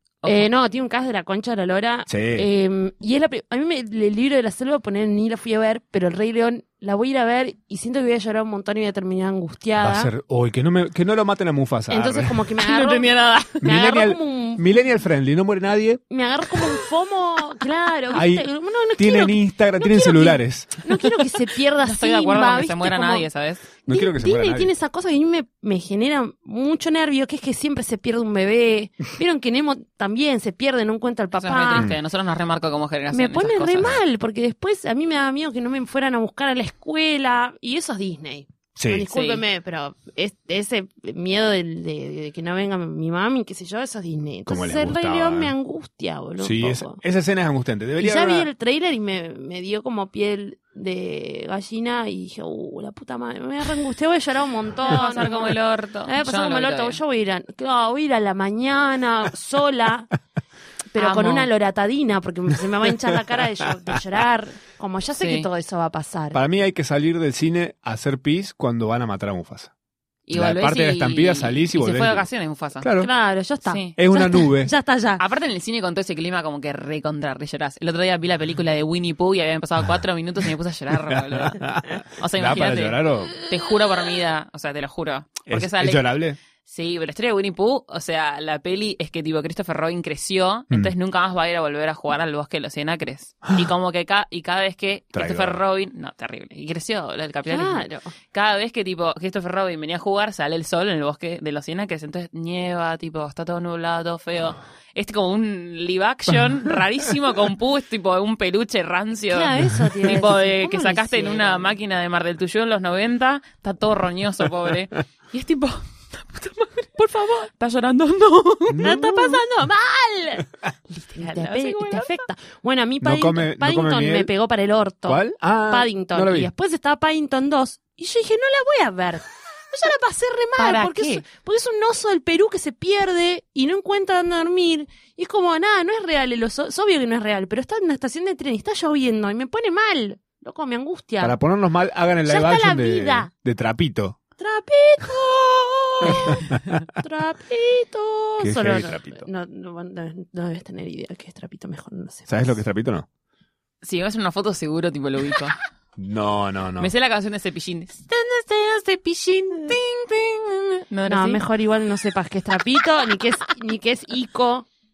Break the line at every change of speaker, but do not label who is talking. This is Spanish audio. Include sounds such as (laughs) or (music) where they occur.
Ojo.
Eh, no, tiene un caso de la concha de la lora.
Sí.
Eh, y es la pri- a mí me- el libro de la selva poner ni la fui a ver, pero el Rey León la voy a ir a ver y siento que voy a llorar un montón y voy a terminar angustiada.
Va a ser... hoy que, no me- que no lo maten a Mufasa.
Entonces
arre.
como
(laughs)
que me
(laughs) no
agarro,
entendía nada.
me agarro
Millennial-
como un
Millennial friendly, no muere nadie.
me agarro como un fomo, claro,
Ahí
¿viste? no, no
Tienen
quiero, que-
Instagram,
no
tienen
quiero que-
celulares.
no quiero que se pierda
No estoy de acuerdo
Simba,
con que
¿viste?
se muera
Como
nadie, ¿sabes?
No
Di-
quiero que se
Disney
muera nadie.
tiene esa cosa que a mí me, me genera mucho nervio, que es que siempre se pierde un
(laughs)
bebé. Vieron que Nemo también se pierde, no encuentra al
Eso es muy
papá.
triste. Nosotros nos remarco como generación.
Me
esas
pone re
(laughs) cosas.
mal, porque después a mí me daba miedo que no me fueran a buscar a la escuela. Y eso es Disney. Bueno,
Sí.
discúlpeme, pero es- ese miedo del- de, de que no venga mi mami, qué sé yo, eso es Disney.
Como
Entonces
les
el Rey
gustaba,
León
eh.
me angustia, boludo.
Sí,
un
es-
poco.
esa escena es angustiante.
Y
Debería
ya vi
haber una-
el trailer y me, me dio como piel de gallina y dije, uh, la puta madre, me reangustié, voy a llorar un montón.
Va a
(laughs)
pasar como el orto.
Me voy a pasar
Yo Ah, no
como
lo
el
vi
orto.
todavía.
Yo voy a ir a, claro, voy a, ir a la
(laughs)
mañana sola, pero con
Amo.
una loratadina, porque se me va a hinchar la cara de, llo- de llorar. Como ya sé
Sí.
que todo eso va a pasar.
Para mí hay que salir del cine a hacer pis cuando van a matar a Mufasa.
Y
La
volvés
parte de la
y-
estampida salís y
Se
volvés.
fue de vacaciones, Mufasa.
Claro.
Claro, ya está.
Sí.
Es una
(laughs)
nube.
Ya está, ya.
Aparte en el cine con todo ese clima como que re contra re llorás. El otro día vi la película de Winnie Pooh y habían pasado cuatro minutos y me puse a llorar, boludo.
(laughs)
O sea,
¿Da para
imagínate.
llorar o
Te juro por mi vida, o sea, te lo juro.
es,
Porque
es
sale.
llorable?
Sí, pero la historia de Winnie Pooh, o sea, la peli es que tipo Christopher Robin creció,
Mm.
entonces nunca más va a ir a volver a jugar al bosque de
(gasps)
los cienacres. Y como que ca- y cada vez que
Traidor.
Christopher Robin, no, terrible, y creció boludo, el capitalismo.
Claro.
Cada vez que tipo Christopher Robin venía a jugar, sale el sol en el bosque de los cienacres, entonces nieva, tipo, está todo nublado, todo feo.
Ah.
Es como un
(laughs)
live action rarísimo con Pooh, es tipo un peluche rancio.
Claro, eso te iba a
Tipo
decir.
de
¿Cómo
que
lo
sacaste en una
hicieron?
máquina de Mar del Tuyú en los 90, está todo roñoso, pobre. Y es tipo, (laughs) "La puta madre, por favor, está llorando, no.
¡La está pasando mal! Y te,
Literal, así
ape-
como
te
el
afecta. Bueno, a mí
No
Paddington,
come- no come
Paddington
miel.
me pegó para el orto.
¿Cuál? Ah,
Paddington.
no la vi.
Y después estaba Paddington 2. Y yo dije, no la voy a ver. Yo ya la pasé re mal.
¿Para
porque,
qué?
Es, porque es un oso del Perú que se pierde y no encuentra dónde dormir. Y es como, nada, no es real. El oso, es obvio que no es real, pero está en una estación de tren y está lloviendo y me pone mal. Loco, me angustia.
Para ponernos mal, hagan el
Ya
live
está la
action de,
vida.
de Trapito. (laughs)
¡Trapito! ¡Trapito!
Qué
Solo
heavy
no,
trapito.
No, no, no- no debes tener idea que es trapito mejor, no sé.
¿Sabes lo que es Trapito no?
Si ves una foto, seguro, tipo, lo ubico.
No, no, no.
Me sé la canción de Cepillín.
Este
No, era
No,
así?
mejor igual no sepas qué es trapito, ni qué es, ni qué es ico.